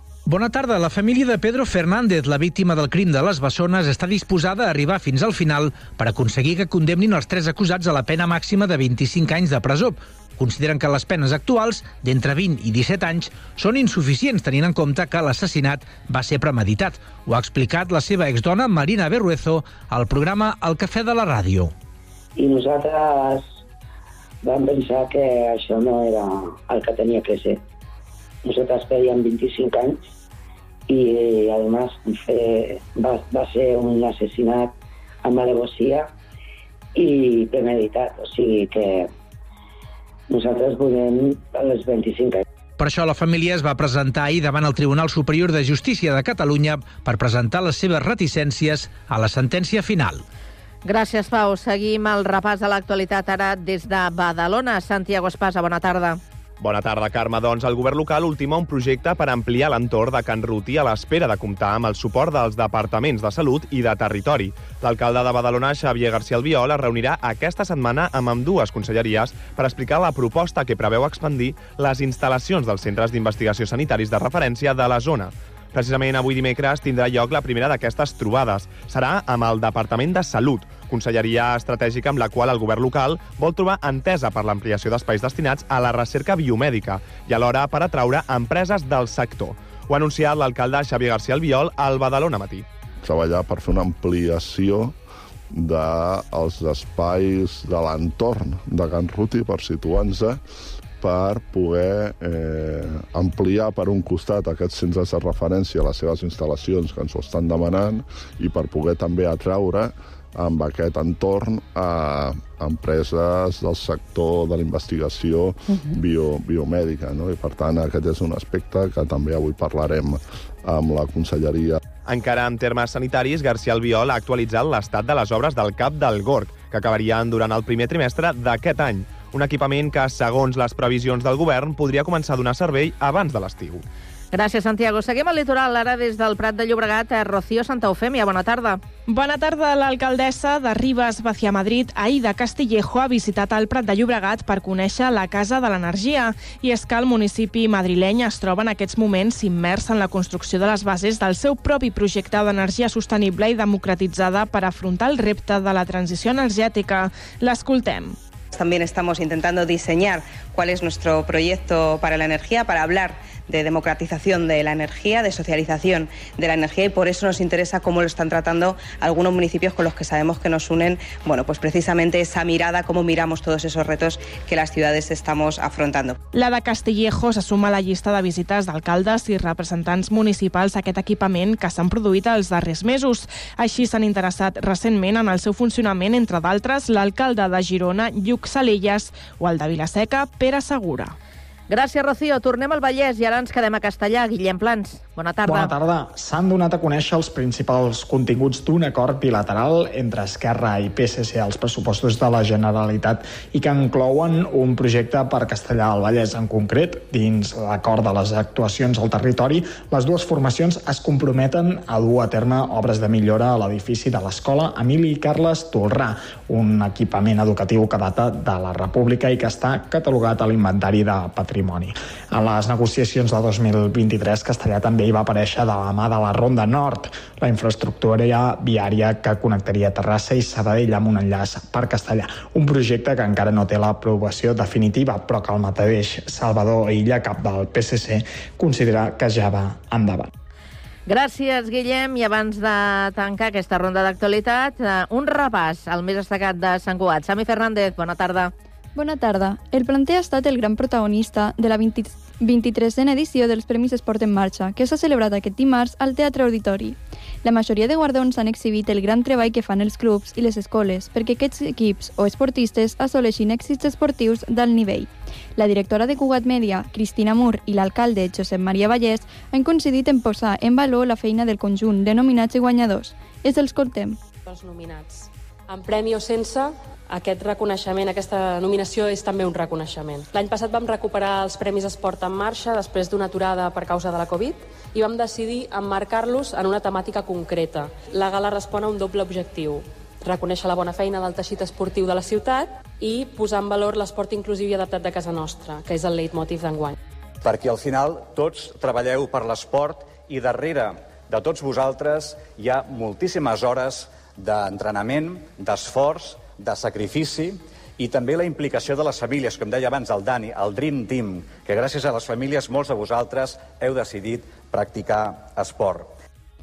Bona tarda. La família de Pedro Fernández, la víctima del crim de les Bessones, està disposada a arribar fins al final per aconseguir que condemnin els tres acusats a la pena màxima de 25 anys de presó. Consideren que les penes actuals, d'entre 20 i 17 anys, són insuficients tenint en compte que l'assassinat va ser premeditat. Ho ha explicat la seva exdona Marina Berruezo al programa El Cafè de la Ràdio. i nosaltres vam pensar que això no era el que tenia que ser. Nosaltres fèiem 25 anys i, a més, fer, va, va ser un assassinat amb alevosia i premeditat. O sigui que nosaltres volem les 25 anys. Per això la família es va presentar ahir davant el Tribunal Superior de Justícia de Catalunya per presentar les seves reticències a la sentència final. Gràcies, Pau. Seguim el repàs de l'actualitat ara des de Badalona. Santiago Espasa, bona tarda. Bona tarda, Carme. Doncs el govern local ultima un projecte per ampliar l'entorn de Can Ruti a l'espera de comptar amb el suport dels departaments de Salut i de Territori. L'alcalde de Badalona, Xavier García Albiol, es reunirà aquesta setmana amb ambdues conselleries per explicar la proposta que preveu expandir les instal·lacions dels centres d'investigació sanitaris de referència de la zona. Precisament avui dimecres tindrà lloc la primera d'aquestes trobades. Serà amb el Departament de Salut, conselleria estratègica amb la qual el govern local vol trobar entesa per l'ampliació d'espais destinats a la recerca biomèdica i alhora per atraure empreses del sector. Ho ha anunciat l'alcalde Xavier García Albiol al Badalona Matí. treballar per fer una ampliació dels espais de l'entorn de Can Ruti, per situar-nos per poder eh, ampliar per un costat aquests centres de referència a les seves instal·lacions que ens ho estan demanant i per poder també atraure amb aquest entorn a empreses del sector de la investigació bio, biomèdica. No? I, per tant, aquest és un aspecte que també avui parlarem amb la conselleria. Encara en termes sanitaris, García Albiol ha actualitzat l'estat de les obres del CAP del Gorg, que acabarien durant el primer trimestre d'aquest any. Un equipament que, segons les previsions del govern, podria començar a donar servei abans de l'estiu. Gràcies, Santiago. Seguim al litoral, ara des del Prat de Llobregat, a Rocío Santa Eufèmia. Bona tarda. Bona tarda. L'alcaldessa de Ribes, Vacia Madrid, Aida Castillejo, ha visitat el Prat de Llobregat per conèixer la Casa de l'Energia. I és que el municipi madrileny es troba en aquests moments immers en la construcció de les bases del seu propi projecte d'energia sostenible i democratitzada per afrontar el repte de la transició energètica. L'escoltem. También estamos intentando diseñar cuál es nuestro proyecto para la energía, para hablar de democratización de la energía, de socialización de la energía y por eso nos interesa cómo lo están tratando algunos municipios con los que sabemos que nos unen, bueno, pues precisamente esa mirada, cómo miramos todos esos retos que las ciudades estamos afrontando. La de Castillejo se suma a la llista de visites d'alcaldes i representants municipals a aquest equipament que s'han produït els darrers mesos. Així s'han interessat recentment en el seu funcionament, entre d'altres, l'alcalde de Girona, Lluc Salelles, o el de Vilaseca, Pere Segura. Gràcies, Rocío. Tornem al Vallès i ara ens quedem a Castellà. Guillem Plans, bona tarda. Bona tarda. S'han donat a conèixer els principals continguts d'un acord bilateral entre Esquerra i PSC als pressupostos de la Generalitat i que inclouen un projecte per Castellà al Vallès. En concret, dins l'acord de les actuacions al territori, les dues formacions es comprometen a dur a terme obres de millora a l'edifici de l'escola Emili Carles Tolrà, un equipament educatiu que data de la República i que està catalogat a l'inventari de patrimoni patrimoni. A les negociacions de 2023, Castellà també hi va aparèixer de la mà de la Ronda Nord, la infraestructura viària que connectaria Terrassa i Sabadell amb un enllaç per Castellà. Un projecte que encara no té l'aprovació definitiva, però que el mateix Salvador Illa, cap del PSC, considera que ja va endavant. Gràcies, Guillem. I abans de tancar aquesta ronda d'actualitat, eh, un repàs al més destacat de Sant Cugat. Sami Fernández, bona tarda. Bona tarda. El planter ha estat el gran protagonista de la 20, 23a edició dels Premis Esport en Marxa, que s'ha celebrat aquest dimarts al Teatre Auditori. La majoria de guardons han exhibit el gran treball que fan els clubs i les escoles perquè aquests equips o esportistes assoleixin èxits esportius d'alt nivell. La directora de Cugat Media, Cristina Mur, i l'alcalde, Josep Maria Vallès, han coincidit en posar en valor la feina del conjunt de nominats i guanyadors. És els escoltem. Els nominats. En premi o sense, aquest reconeixement, aquesta nominació és també un reconeixement. L'any passat vam recuperar els Premis Esport en Marxa després d'una aturada per causa de la Covid i vam decidir emmarcar-los en una temàtica concreta. La gala respon a un doble objectiu reconèixer la bona feina del teixit esportiu de la ciutat i posar en valor l'esport inclusiu i adaptat de casa nostra, que és el leitmotiv d'enguany. Perquè al final tots treballeu per l'esport i darrere de tots vosaltres hi ha moltíssimes hores d'entrenament, d'esforç, de sacrifici i també la implicació de les famílies, com deia abans el Dani, el Dream Team, que gràcies a les famílies molts de vosaltres heu decidit practicar esport.